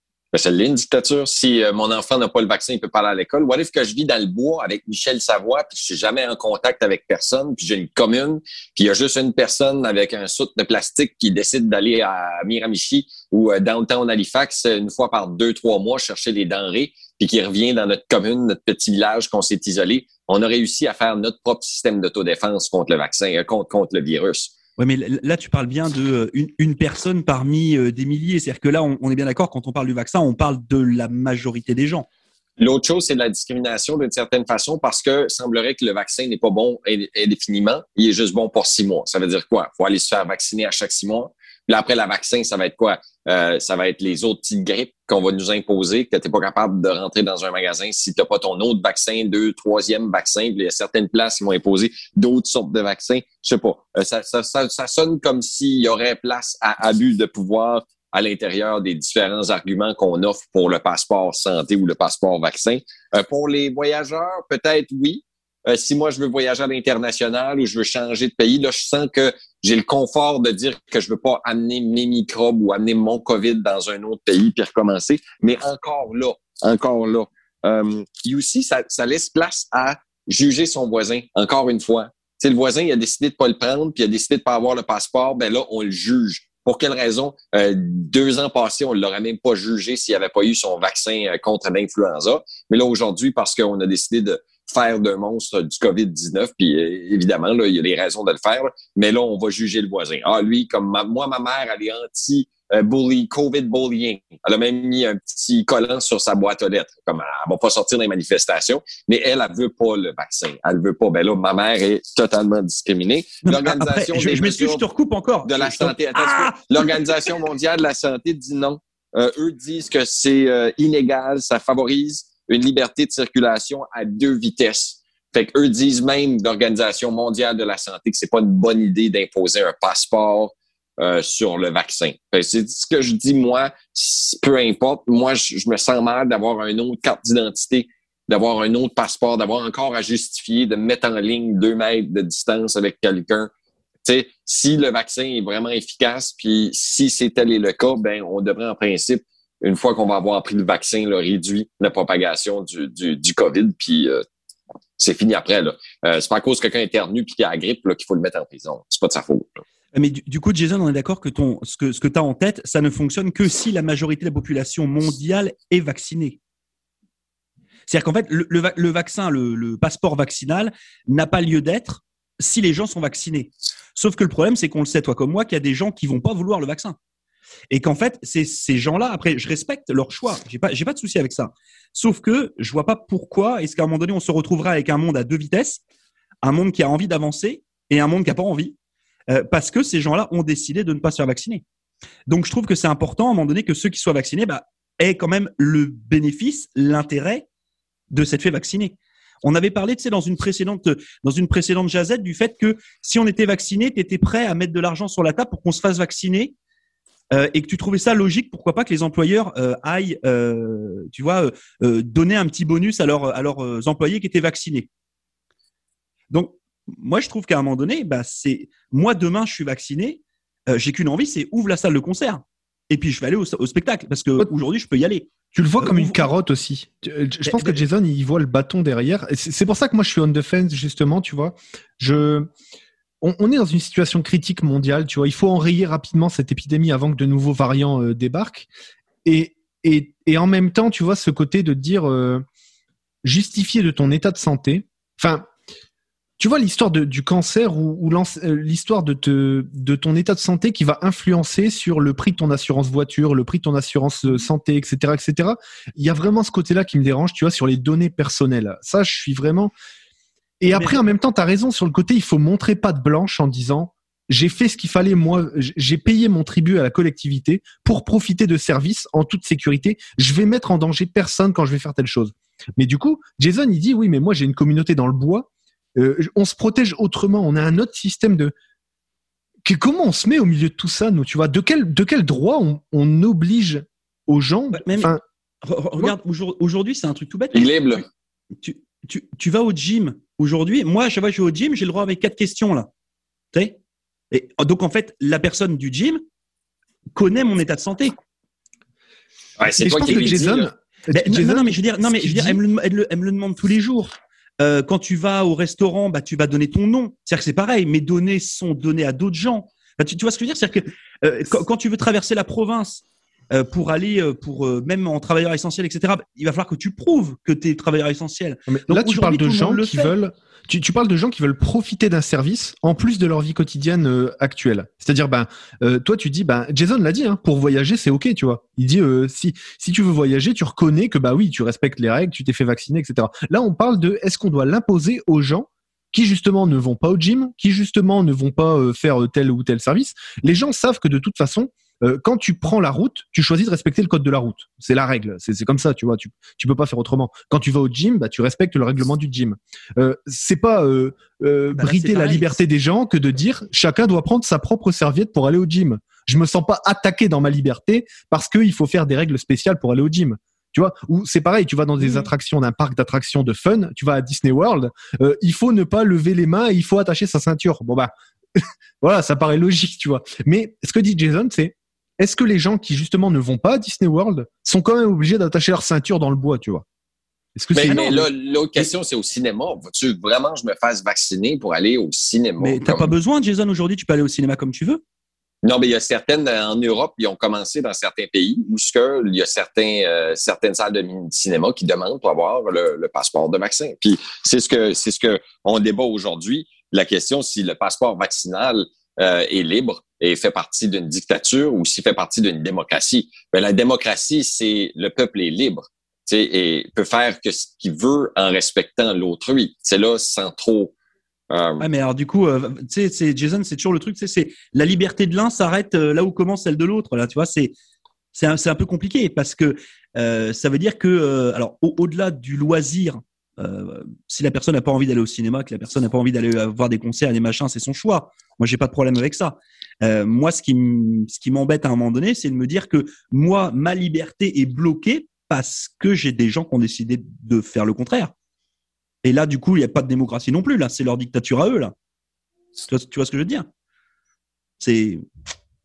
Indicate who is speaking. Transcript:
Speaker 1: Ben, c'est une dictature. Si euh, mon enfant n'a pas le vaccin, il peut pas aller à l'école. What if que je vis dans le bois avec Michel Savoie, puis je suis jamais en contact avec personne, puis j'ai une commune, puis il y a juste une personne avec un soute de plastique qui décide d'aller à Miramichi ou euh, downtown Halifax une fois par deux, trois mois chercher des denrées, puis qui revient dans notre commune, notre petit village qu'on s'est isolé. On a réussi à faire notre propre système d'autodéfense contre le vaccin, euh, contre, contre le virus.
Speaker 2: Oui, mais là, tu parles bien de euh, une, personne parmi euh, des milliers. C'est-à-dire que là, on, est bien d'accord, quand on parle du vaccin, on parle de la majorité des gens.
Speaker 1: L'autre chose, c'est la discrimination d'une certaine façon parce que semblerait que le vaccin n'est pas bon indéfiniment. Il est juste bon pour six mois. Ça veut dire quoi? Il faut aller se faire vacciner à chaque six mois. Puis après, la vaccin, ça va être quoi? Euh, ça va être les autres petites grippes qu'on va nous imposer, que tu n'es pas capable de rentrer dans un magasin si tu n'as pas ton autre vaccin, deux, troisième vaccin. Puis il y a certaines places qui vont imposer d'autres sortes de vaccins. Je sais pas. Euh, ça, ça, ça, ça, sonne comme s'il y aurait place à abus de pouvoir à l'intérieur des différents arguments qu'on offre pour le passeport santé ou le passeport vaccin. Euh, pour les voyageurs, peut-être oui. Euh, si moi je veux voyager à l'international ou je veux changer de pays, là je sens que j'ai le confort de dire que je veux pas amener mes microbes ou amener mon COVID dans un autre pays puis recommencer. Mais encore là, encore là, euh, aussi ça, laisse place à juger son voisin. Encore une fois, si le voisin a décidé de pas le prendre puis il a décidé de pas avoir le passeport, ben là on le juge. Pour quelle raison? Euh, deux ans passés, on l'aurait même pas jugé s'il n'avait pas eu son vaccin euh, contre l'influenza. Mais là, aujourd'hui, parce qu'on a décidé de faire d'un monstre du COVID-19. Puis euh, évidemment, là, il y a des raisons de le faire. Mais là, on va juger le voisin. Ah, lui, comme moi, ma mère, elle est anti bully, COVID bullying. Elle a même mis un petit collant sur sa boîte aux lettres. Comme elle va pas sortir des manifestations, mais elle, elle veut pas le vaccin. Elle veut pas. Ben là, ma mère est totalement discriminée.
Speaker 2: L'organisation je, m'excuse, je te recoupe encore.
Speaker 1: De la santé. Ah! L'Organisation mondiale de la santé dit non. Euh, eux disent que c'est euh, illégal, ça favorise une liberté de circulation à deux vitesses. Fait qu'eux disent même, l'Organisation mondiale de la santé, que c'est pas une bonne idée d'imposer un passeport euh, sur le vaccin. C'est ce que je dis, moi, peu importe. Moi, je, me sens mal d'avoir une autre carte d'identité, d'avoir un autre passeport, d'avoir encore à justifier, de mettre en ligne deux mètres de distance avec quelqu'un. sais, si le vaccin est vraiment efficace, puis si c'est tel est le cas, ben on devrait en principe une fois qu'on va avoir pris le vaccin, réduit la propagation du, COVID, puis euh, c'est fini après. Euh, c'est pas à cause que quelqu'un éternue puis qu'il a la grippe qu'il faut le mettre en prison. C'est pas de sa faute.
Speaker 2: Mais du, coup, Jason, on est d'accord que ce que, ce que tu as en tête, ça ne fonctionne que si la majorité de la population mondiale est vaccinée. C'est-à-dire qu'en fait, le, vaccin, le, le, passeport vaccinal n'a pas lieu d'être si les gens sont vaccinés. Sauf que le problème, c'est qu'on le sait, toi comme moi, qu'il y a des gens qui vont pas vouloir le vaccin. Et qu'en fait, ces gens-là, après, je respecte leur choix. J'ai pas, j'ai pas de souci avec ça. Sauf que je vois pas pourquoi est-ce qu'à un moment donné, on se retrouvera avec un monde à deux vitesses, un monde qui a envie d'avancer et un monde qui a pas envie, euh, parce que ces gens-là ont décidé de ne pas se faire vacciner. Donc, je trouve que c'est important à un moment donné que ceux qui soient vaccinés, bah, aient quand même le bénéfice, l'intérêt de s'être fait vacciner. On avait parlé, tu sais, dans une précédente, dans une précédente jazette, du fait que si on était vacciné, tu étais prêt à mettre de l'argent sur la table pour qu'on se fasse vacciner euh, et que tu trouvais ça logique, pourquoi pas que les employeurs euh, aillent, euh, tu vois, donner un petit bonus à, leurs, à leurs employés qui étaient vaccinés. Donc, moi, je trouve qu'à un moment donné, bah, c'est moi demain, je suis vacciné, j'ai qu'une envie, c'est ouvre la salle de concert. Et puis je vais aller au, spectacle parce que aujourd'hui je peux y aller.
Speaker 3: Tu le vois comme une carotte aussi. Je pense que Jason il voit le bâton derrière. C'est pour ça que moi je suis on defense justement, tu vois. Je on, est dans une situation critique mondiale, tu vois. Il faut enrayer rapidement cette épidémie avant que de nouveaux variants euh, débarquent. Et, et, et, en même temps, tu vois, ce côté de dire euh, justifier de ton état de santé. Enfin, tu vois l'histoire du cancer ou, euh, l'histoire de, de ton état de santé qui va influencer sur le prix de ton assurance voiture, le prix de ton assurance santé, etc., etc. Il y a vraiment ce côté-là qui me dérange, tu vois, sur les données personnelles. Ça, je suis vraiment, et après, en même temps, tu as raison sur le côté, il faut montrer pas de blanche en disant j'ai fait ce qu'il fallait, moi, j'ai payé mon tribut à la collectivité pour profiter de services en toute sécurité. Je vais mettre en danger personne quand je vais faire telle chose. Mais du coup, Jason, il dit oui, mais moi j'ai une communauté dans le bois. Euh, on se protège autrement. On a un autre système de. Que, comment on se met au milieu de tout ça, nous Tu vois, de quel de quel droit on, oblige aux gens?
Speaker 2: Enfin, Regarde, aujourd'hui, c'est un truc tout bête.
Speaker 1: Il est bleu.
Speaker 2: Tu, tu, tu vas au gym Aujourd'hui, moi, à chaque fois que je vais au gym, j'ai le droit avec quatre questions là. Et donc en fait, la personne du gym connaît mon état de santé.
Speaker 1: Ouais, c'est toi qui que Jason,
Speaker 2: Non, non, mais je veux dire, non, mais je veux dire, elle, me, le, elle, me, le, demande tous les jours. Euh, quand tu vas au restaurant, bah, tu vas donner ton nom. C'est-à-dire que c'est pareil. Mes données sont données à d'autres gens. Bah, tu, tu, vois ce que je veux dire? C'est-à-dire que euh, quand, quand, tu veux traverser la province pour aller, euh, pour euh, même en travailleur essentiel, etc. Il va falloir que tu prouves que tu es travailleur essentiel.
Speaker 3: là, tu parles de gens qui veulent. Tu, tu, parles de gens qui veulent profiter d'un service en plus de leur vie quotidienne actuelle. C'est-à-dire, ben, toi, tu dis, ben, Jason l'a dit, hein, pour voyager, c'est ok, tu vois. Il dit, si si tu veux voyager, tu reconnais que bah oui, tu respectes les règles, tu t'es fait vacciner, etc. Là, on parle de, est-ce qu'on doit l'imposer aux gens qui justement ne vont pas au gym, qui justement ne vont pas faire tel ou tel service? Les gens savent que de toute façon, euh, quand tu prends la route, tu choisis de respecter le code de la route. C'est la règle. C'est comme ça, tu vois. Tu, tu peux pas faire autrement. Quand tu vas au gym, bah, tu respectes le règlement du gym. Euh, c'est pas euh, euh bah brider la liberté des gens que de dire chacun doit prendre sa propre serviette pour aller au gym. Je me sens pas attaqué dans ma liberté parce qu'il faut faire des règles spéciales pour aller au gym. Tu vois, ou c'est pareil, tu vas dans des attractions d'un parc d'attractions de fun, tu vas à Disney World, il faut ne pas lever les mains, il faut attacher sa ceinture. Bon bah, voilà, ça paraît logique, tu vois. Mais ce que dit Jason, c'est est-ce que les gens qui justement ne vont pas à Disney World sont quand même obligés d'attacher leur ceinture dans le bois, tu vois?
Speaker 1: Est-ce que mais, mais là, l'autre question, c'est au cinéma. Veux-tu vraiment que je me fasse vacciner pour aller au cinéma?
Speaker 2: Mais t'as pas besoin, Jason, aujourd'hui, tu peux aller au cinéma comme tu veux.
Speaker 1: Non, mais il y a certaines en Europe, ils ont commencé dans certains pays où ce il y a certains, euh, certaines salles de cinéma qui demandent pour avoir le, passeport de vaccin. Puis c'est ce que c'est ce que on débat aujourd'hui. La question si le passeport vaccinal euh, est libre et fait partie d'une dictature ou s'il fait partie d'une démocratie. Mais ben, la démocratie, c'est le peuple est libre et peut faire ce qu'il veut en respectant l'autrui. C'est là sans trop.
Speaker 2: Euh... mais alors du coup, euh, Jason, c'est toujours le truc, c'est la liberté de l'un s'arrête euh, là où commence celle de l'autre. Là, tu vois, c'est c'est un, un, peu compliqué parce que euh, ça veut dire que, alors, au-delà du loisir si la personne n'a pas envie d'aller au cinéma, que la personne n'a pas envie d'aller voir des concerts des machins, c'est son choix. Moi, j'ai pas de problème avec ça. Euh, moi, ce qui m'embête à un moment donné, c'est de me dire que moi, ma liberté est bloquée parce que j'ai des gens qui ont décidé de faire le contraire. Et là, du coup, il n'y a pas de démocratie non plus. Là, c'est leur dictature à eux. Là, tu vois, ce que je veux dire? C'est